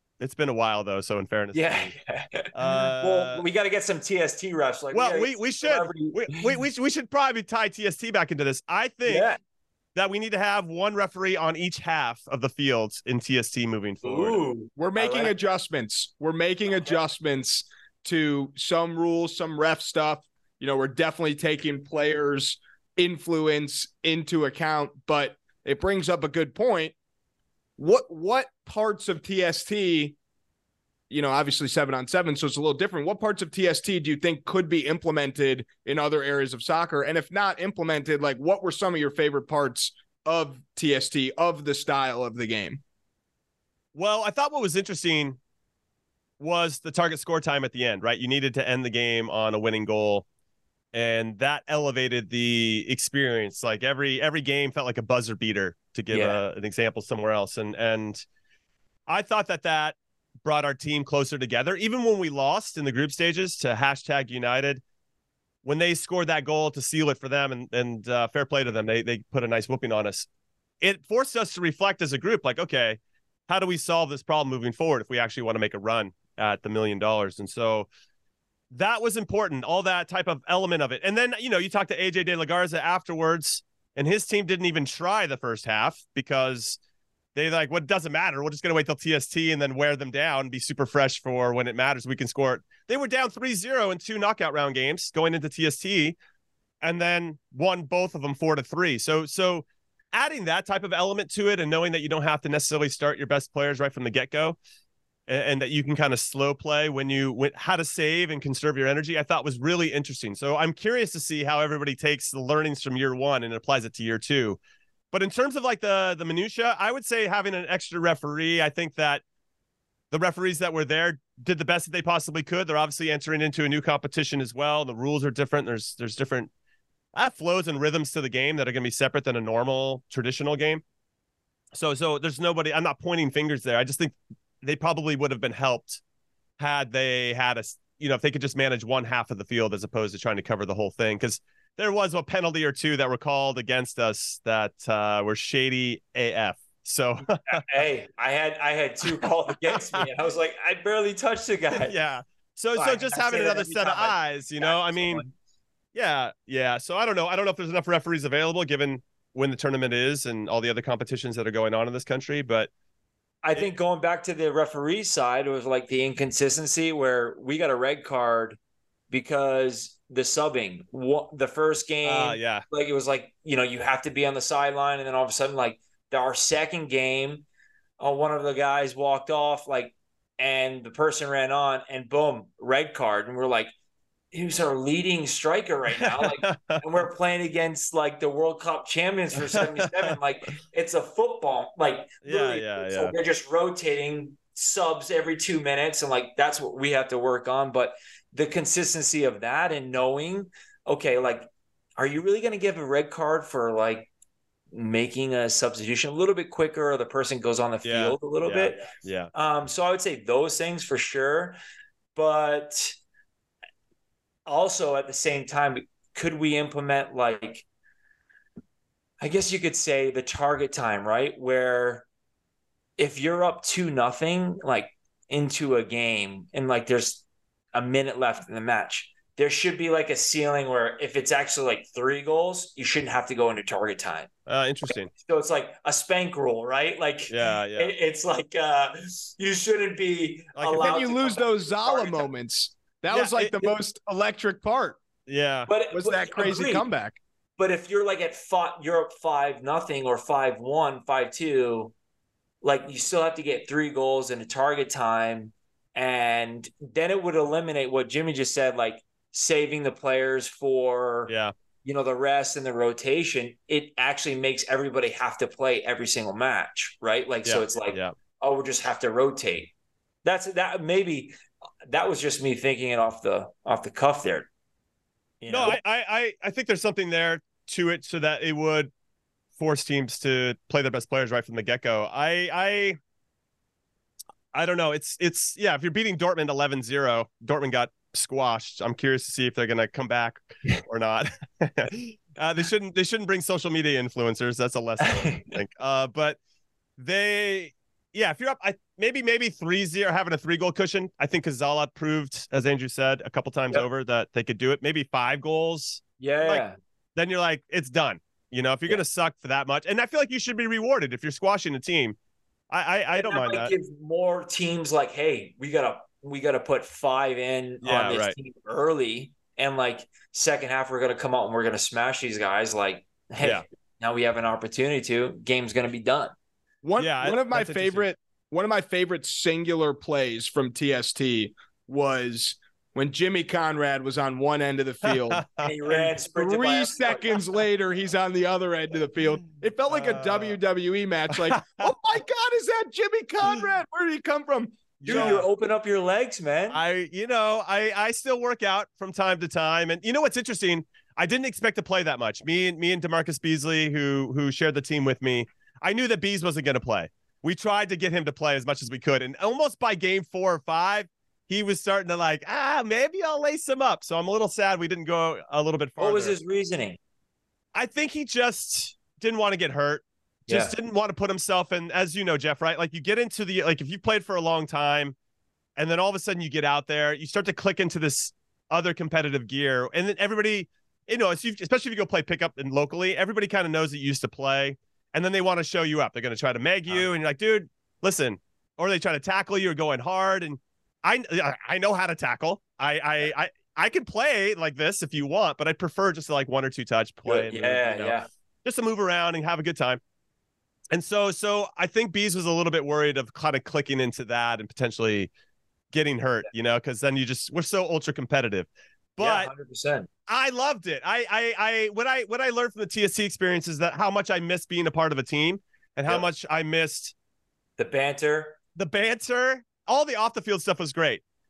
it's been a while though, so in fairness, Yeah. me. well, we got to get some TST refs. Like, well, gotta we we should we, we we we should probably tie TST back into this. I think Yeah. That we need to have one referee on each half of the fields in TST moving forward. Ooh. We're making like it. adjustments. We're making adjustments to some rules, some ref stuff. You know, we're definitely taking players' influence into account, but it brings up a good point. What what parts of TST, you know, obviously seven on seven, so it's a little different. What parts of TST do you think could be implemented in other areas of soccer? And if not implemented, like what were some of your favorite parts of TST, of the style of the game? Well, I thought what was interesting was the target score time at the end, right? You needed to end the game on a winning goal. And that elevated the experience. Like every every game felt like a buzzer beater to give Yeah. a, an example somewhere else. And and I thought that that brought our team closer together. Even when we lost in the group stages to hashtag United, when they scored that goal to seal it for them, and and uh, fair play to them, they they put a nice whooping on us. It forced us to reflect as a group, like, okay, how do we solve this problem moving forward if we actually want to make a run at the million dollars? And so that was important, all that type of element of it. And then, you know, you talk to AJ DeLaGarza afterwards, and his team didn't even try the first half because they like, what well, doesn't matter. We're just going to wait till TST and then wear them down, and be super fresh for when it matters. We can score. They were down 3 0 in two knockout round games going into TST and then won both of them four to three. So, so adding that type of element to it and knowing that you don't have to necessarily start your best players right from the get go and, and, that you can kind of slow play when you when, how to save and conserve your energy, I thought was really interesting. So I'm curious to see how everybody takes the learnings from year one and applies it to year two. But in terms of like the the minutia, I would say having an extra referee. I think that the referees that were there did the best that they possibly could. They're obviously entering into a new competition as well. The rules are different. There's there's different uh, flows and rhythms to the game that are going to be separate than a normal traditional game. So so there's nobody. I'm not pointing fingers there. I just think they probably would have been helped had they had a you know if they could just manage one half of the field as opposed to trying to cover the whole thing because there was a penalty or two that were called against us that uh, were shady AF. So hey, I had I had two called against me, and I was like, I barely touched the guy. Yeah. So so, so just I having another set of eyes, you know, I mean, yeah, yeah. So I don't know. I don't know if there's enough referees available given when the tournament is and all the other competitions that are going on in this country, but I think going back to the referee side, it was like the inconsistency where we got a red card because the subbing, what the first game, uh, yeah, like it was like you know you have to be on the sideline, and then all of a sudden, like our second game, uh, one of the guys walked off, like, and the person ran on, and boom, red card, and we're like, who's our leading striker right now. Like, and we're playing against like the World Cup champions for 77. like it's a football. Like yeah, yeah, so yeah. They're just rotating subs every two minutes. And like that's what we have to work on. But the consistency of that and knowing, okay, like, are you really gonna give a red card for like making a substitution a little bit quicker or the person goes on the field yeah, a little yeah, bit? Yeah. Um, so I would say those things for sure. But also at the same time, could we implement like I guess you could say the target time, right? Where if you're up two nothing, like into a game and like there's a minute left in the match, there should be like a ceiling where if it's actually like three goals, you shouldn't have to go into target time. Uh, interesting. So it's like a spank rule, right? Like, yeah, yeah. It, it's like uh, you shouldn't be like allowed. Then you lose those Zala moments. That yeah, was like it, the it, most electric part. Yeah. But was but, that crazy agreed. comeback? But if you're like at five, you're up five nothing or five one, five two, like you still have to get three goals in a target time, and then it would eliminate what Jimmy just said, like saving the players for yeah you know the rest and the rotation. It actually makes everybody have to play every single match, right? Like yeah. so, it's like yeah. oh, we just have to rotate. That's that maybe that was just me thinking it off the off the cuff there. You know? No, I, I I think there's something there to it, so that it would force teams to play their best players right from the get go. I I I don't know. It's it's yeah. If you're beating Dortmund 11-0, Dortmund got squashed. I'm curious to see if they're gonna come back or not. uh, they shouldn't they shouldn't bring social media influencers. That's a lesson. I think. Uh, but they yeah, if you're up, I maybe maybe three zero having a three goal cushion. I think Kazala proved, as Andrew said, a couple times yep. over that they could do it. Maybe five goals. Yeah. Like, then you're like, it's done. You know, if you're yeah. gonna suck for that much, and I feel like you should be rewarded if you're squashing a team. I I, I don't mind that. Give more teams like, hey, we gotta we gotta put five in yeah, on this right. team early, and like second half we're gonna come out and we're gonna smash these guys. Like, hey, yeah. now we have an opportunity to. Game's gonna be done. One yeah, one of my favorite one of my favorite singular plays from TST was when Jimmy Conrad was on one end of the field. and he ran three seconds later, he's on the other end of the field. It felt like a uh, WWE match. Like, oh my God, is that Jimmy Conrad? Where did he come from? Dude, so, you open up your legs, man. I, you know, I, I still work out from time to time, and you know what's interesting? I didn't expect to play that much. Me and me and DaMarcus Beasley, who who shared the team with me, I knew that Bees wasn't going to play. we tried to get him to play as much as we could. And almost by game four or five, he was starting to like, ah, maybe I'll lace him up. So I'm a little sad we didn't go a little bit farther. What was his reasoning? I think he just didn't want to get hurt. Just yeah. didn't want to put himself in, as you know, Geoff, right? Like you get into the like if you played for a long time and then all of a sudden you get out there, you start to click into this other competitive gear. And then everybody, you know, especially if you go play pickup and locally, everybody kind of knows that you used to play. And then they want to show you up. They're going to try to meg you. Uh-huh. And you're like, dude, listen. Or they try to tackle you or going hard. And I I know how to tackle. I I I I can play like this if you want, but I prefer just like one or two touch play. yeah, you know, yeah. Just to move around and have a good time. And so so I think Bees was a little bit worried of kind of clicking into that and potentially getting hurt, you know, because then you just we're so ultra competitive. But yeah, 100%. I loved it. I I I what I what I learned from the TST experience is that how much I missed being a part of a team and how yep. much I missed the banter. The banter all the off the field stuff was great.